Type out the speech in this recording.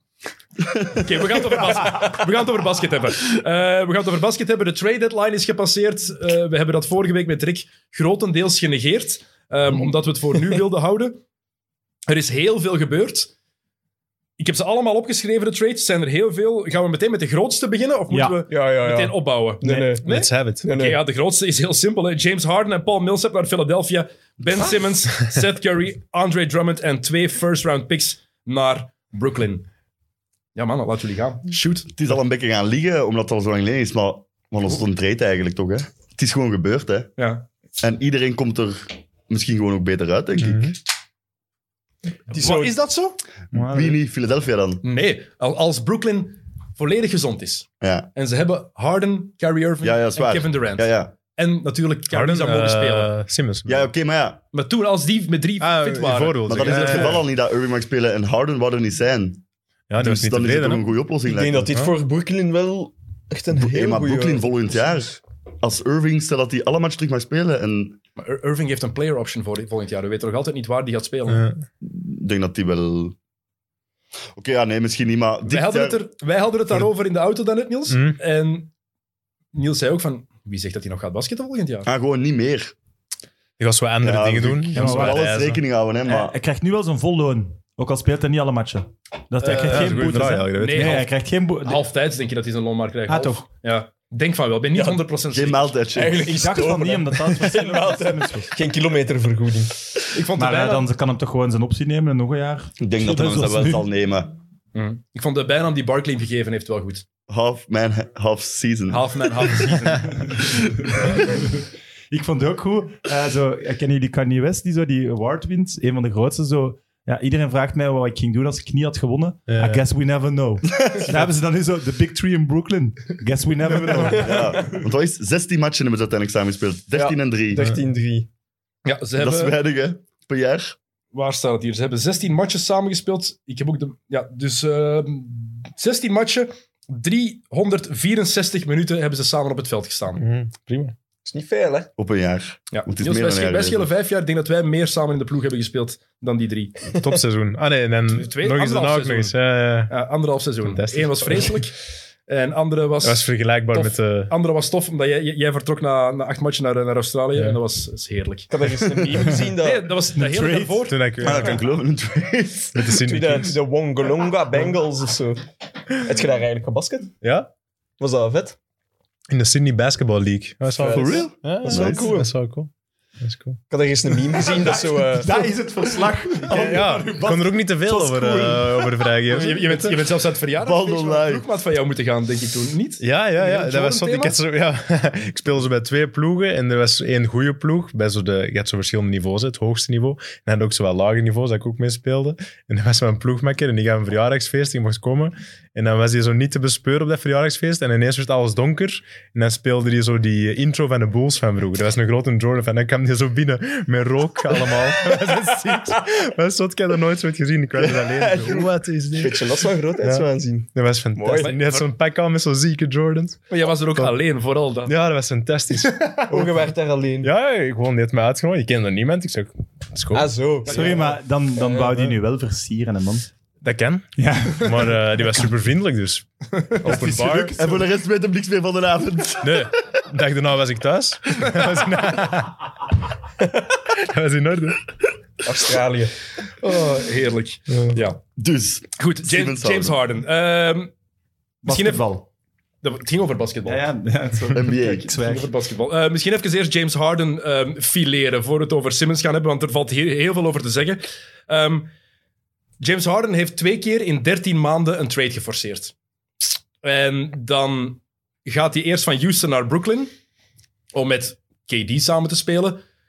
Oké, we, gaan het over basket- we gaan het over basket hebben. Eh, we gaan het over basket hebben. De trade deadline is gepasseerd. Eh, we hebben dat vorige week met Rick grotendeels genegeerd, ehm, omdat we het voor nu wilden houden. Er is heel veel gebeurd. Ik heb ze allemaal opgeschreven, de trades. zijn er heel veel. Gaan we meteen met de grootste beginnen of moeten Ja. we Ja, ja, ja. meteen opbouwen? Nee, nee. Nee? Let's have it. nee, Oké, nee. ja, de grootste is heel simpel. Hè. James Harden en Paul Millsap naar Philadelphia. Ben Simmons, Seth Curry, Andre Drummond en twee first-round picks naar Brooklyn. Ja man, dan laat jullie gaan. Shoot. Het is al een beetje gaan liggen, omdat het al zo lang geleden is, maar... Maar ons ontreedt eigenlijk toch, hè? Het is gewoon gebeurd, hè? Ja. En iedereen komt er misschien gewoon ook beter uit, denk ik. Die Maar zo- is dat zo? Wie niet? Philadelphia dan? Nee, al- als Brooklyn volledig gezond is. Ja, En ze hebben Harden, Kyrie Irving ja, ja dat is en waar. Kevin Durant. Ja, ja. En natuurlijk Kyrie zou eh, mogen spelen. eh, Simmons. ja oké, maar ja. Maar toen, als die met drie Ah, fit waren... voorbeeld. Maar dat is ja, het ja, ja. geval al niet, dat Irving mag spelen en Harden wou er niet zijn. Ja, dat Dus is niet dan is het tevreden. toch hè? een goede oplossing, Ik denk dat lijkt me. dit voor Brooklyn wel echt een Hey, heel maar goede... Brooklyn volgend jaar, als Irving, stel dat hij alle matchen terug mag spelen, en Maar Ir- Irving heeft een player option voor dit volgend jaar. We weten nog altijd niet waar die gaat Eh, spelen. Ja. ik denk dat hij wel... Oké, ja, nee, misschien niet, maar... dit Wij hadden, jaar- het er, wij hadden het daarover in de auto dan net, Niels. Mm. Mhm. En Niels zei ook van, wie zegt dat hij nog gaat basketten volgend jaar? Ah, gewoon niet meer. Die gaan ze wat andere Ja, dingen ik- doen. ik Gaan ze moet wat alles reizen. rekening houden, hè, maar... eh, Hij, hij krijgt nu wel zijn vol loon. Ook al speelt hij niet alle matchen. Dat, hij Eh, krijgt Ja, dat is geen een goede boetes. vraag. hè? eigenlijk, dat weet Nee, ik Nee, hij krijgt geen Ah, boetes. Halftijds denk je dat hij zijn loonmarkt krijgt. Ah, Half. toch? Ja, denk van wel. Ik ben niet Ja. 100% Geen zeker. maaltijdje. Eigenlijk Ik dacht van niet, omdat dat waarschijnlijk wel Simmons was. Geen kilometervergoeding. Ik vond, de Maar bijnaam, hij dan kan hem toch gewoon zijn optie nemen en nog een jaar. Ik denk dat hij Zoals dat wel nu. zal nemen. Mm. ik vond de bijnaam die Barkley hem gegeven heeft wel goed. Half man, half season. Half man, half season. Ik vond het ook goed. eh, zo, eh, kennen jullie Kanye West die zo die award wint? Een van de grootste. Zo, ja, iedereen vraagt mij wat ik ging doen als ik niet had gewonnen. Ja. I guess we never know. Daar hebben ze dan nu zo de Big Three in Brooklyn. Guess we never know. Ja, want wat is 16 matchen hebben ze uiteindelijk samen gespeeld. 13 en 3. 13-3. ja, ze Dat hebben... is weinig, hè? Per jaar. Waar staat het hier? Ze hebben 16 matches samengespeeld. Ik heb ook de... Ja, dus ehm 16 matchen, 364 minuten hebben ze samen op het veld gestaan. Prima. Is niet veel, hè? Op een jaar. Ja. Want het Niels, is meer wij schelen- dan een wij jaar schelen vijf jaar. Ik denk dat wij meer samen in de ploeg hebben gespeeld dan die drie. Topseizoen. Ah nee, en dan Twee- nog eens daarna anderhalf ook nog eens. Ja, ja, ja. Ja, anderhalf seizoen. Fantastisch. Eén was vreselijk. En andere was, Dat was vergelijkbaar Tof. met eh, de... andere was tof, omdat jij, jij vertrok na, na acht matchen naar, naar Australië. Ja. En dat was, dat is heerlijk. Ik had ergens een meme gezien dat... Nee, dat was de hele daarvoor. Toen ik... Ah, dat kan ik geloven. Een trace. Met de Toen Sydney de, Kings. de Wongolonga Bengals of zo. Heb je daar eigenlijk gebasket? Ja? Was dat vet? In de Sydney Basketball League. Dat is wel For real? Ja, dat is wel cool. Dat is wel cool. Dat is cool. Ik had ergens een meme gezien dat zo... eh, Dat is het verslag. Ja, ik kon er ook niet te veel over, eh, over vrijgeven. Je, je, bent, je bent zelfs aan het verjaardagsfeest Bundle van een live. ploegmaat van jou moeten gaan, denk ik toen. Niet? Ja, ja, Hele ja. Dat was zo, ik, Jordan-thema? had zo, ja. ik speelde zo bij twee ploegen en er was één goede ploeg. Bij zo de, je had zo verschillende niveaus, hè, het hoogste niveau. En had ook zo wat lage niveaus dat ik ook mee speelde. En dan was mijn ploegmaker en die gaf een verjaardagsfeest, die mocht komen. En dan was hij zo niet te bespeuren op dat verjaardagsfeest. En ineens werd alles donker. En dan speelde hij zo die eh, intro van de Bulls van vroeger. Dat was een grote Jordan fan. En dan kwam hij zo binnen met rook allemaal. dat was ziek. Maar zo had ik dat nooit zo had gezien. Ik was alleen. zo, Wat is dit? Beetje last van grootheidswaanzien. Dat was fantastisch. Mooi. Die had zo'n pak aan met zo'n zieke Jordans. Maar jij was er ook alleen, vooral dat. Ja, dat was fantastisch. Ogen werd daar alleen. ja, ik gewoon net me uitgenodigd. Ik kende niemand. Ik zei, dat is goed. Ah, zo. Sorry, maar dan, dan wou die nu wel versieren, hè, man. dat kan. Ja. Maar eh, die was super vriendelijk, dus. Open bar. En voor de rest weet hem niks meer van de avond. Nee, de dag daarna was ik thuis. dat was in, dat was in orde. Australië. Oh, heerlijk. Ja. Dus, Goed, James, Steven James Harden. Ehm, misschien even, Basketbal. Dat- Het ging over basketbal. Ja, ja, ja, sorry. NBA. Ik Het zwijg. ging over basketbal. Eh, misschien even eerst James Harden ehm, fileren voor we het over Simmons gaan hebben, want er valt hier heel veel over te zeggen. Ehm, James Harden heeft twee keer in 13 maanden een trade geforceerd. En dan gaat hij eerst van Houston naar Brooklyn om met KD samen te spelen.